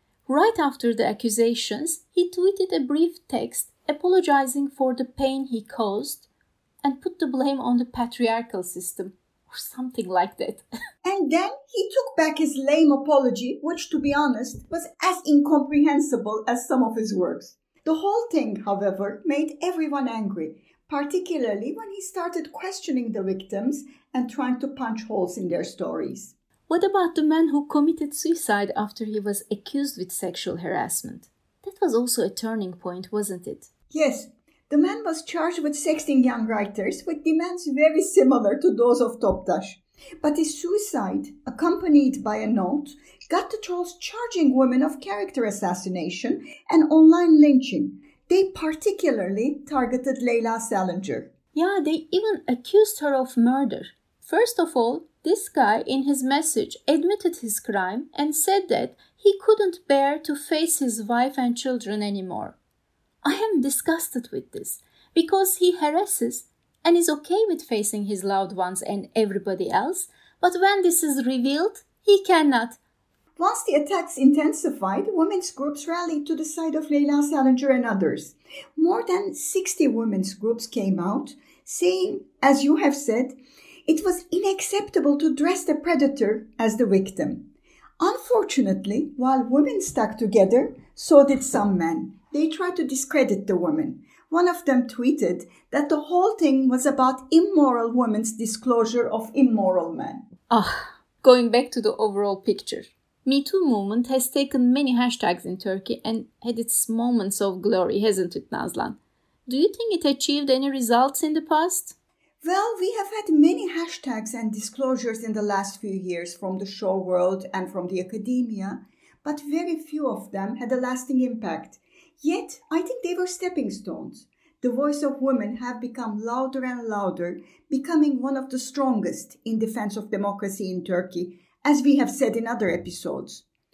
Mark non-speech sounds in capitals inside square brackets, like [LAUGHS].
Right after the accusations, he tweeted a brief text apologizing for the pain he caused and put the blame on the patriarchal system or something like that. [LAUGHS] and then he took back his lame apology, which, to be honest, was as incomprehensible as some of his works. The whole thing, however, made everyone angry, particularly when he started questioning the victims and trying to punch holes in their stories. What about the man who committed suicide after he was accused with sexual harassment? That was also a turning point, wasn't it? Yes, the man was charged with sexting young writers with demands very similar to those of Toptaş. But his suicide, accompanied by a note, got the trolls charging women of character assassination and online lynching. They particularly targeted Leyla Salinger. Yeah, they even accused her of murder. First of all, this guy in his message admitted his crime and said that he couldn't bear to face his wife and children anymore. I am disgusted with this because he harasses and is okay with facing his loved ones and everybody else, but when this is revealed, he cannot. Once the attacks intensified, women's groups rallied to the side of Leyla Salinger and others. More than 60 women's groups came out, saying, as you have said, it was unacceptable to dress the predator as the victim. Unfortunately, while women stuck together, so did some men. They tried to discredit the woman. One of them tweeted that the whole thing was about immoral women's disclosure of immoral men. Ah, going back to the overall picture. Me Too movement has taken many hashtags in Turkey and had its moments of glory, hasn't it, Nazlan? Do you think it achieved any results in the past? Well, we have had many hashtags and disclosures in the last few years from the show world and from the academia, but very few of them had a lasting impact. Yet, I think they were stepping stones. The voice of women have become louder and louder, becoming one of the strongest in defense of democracy in Turkey, as we have said in other episodes.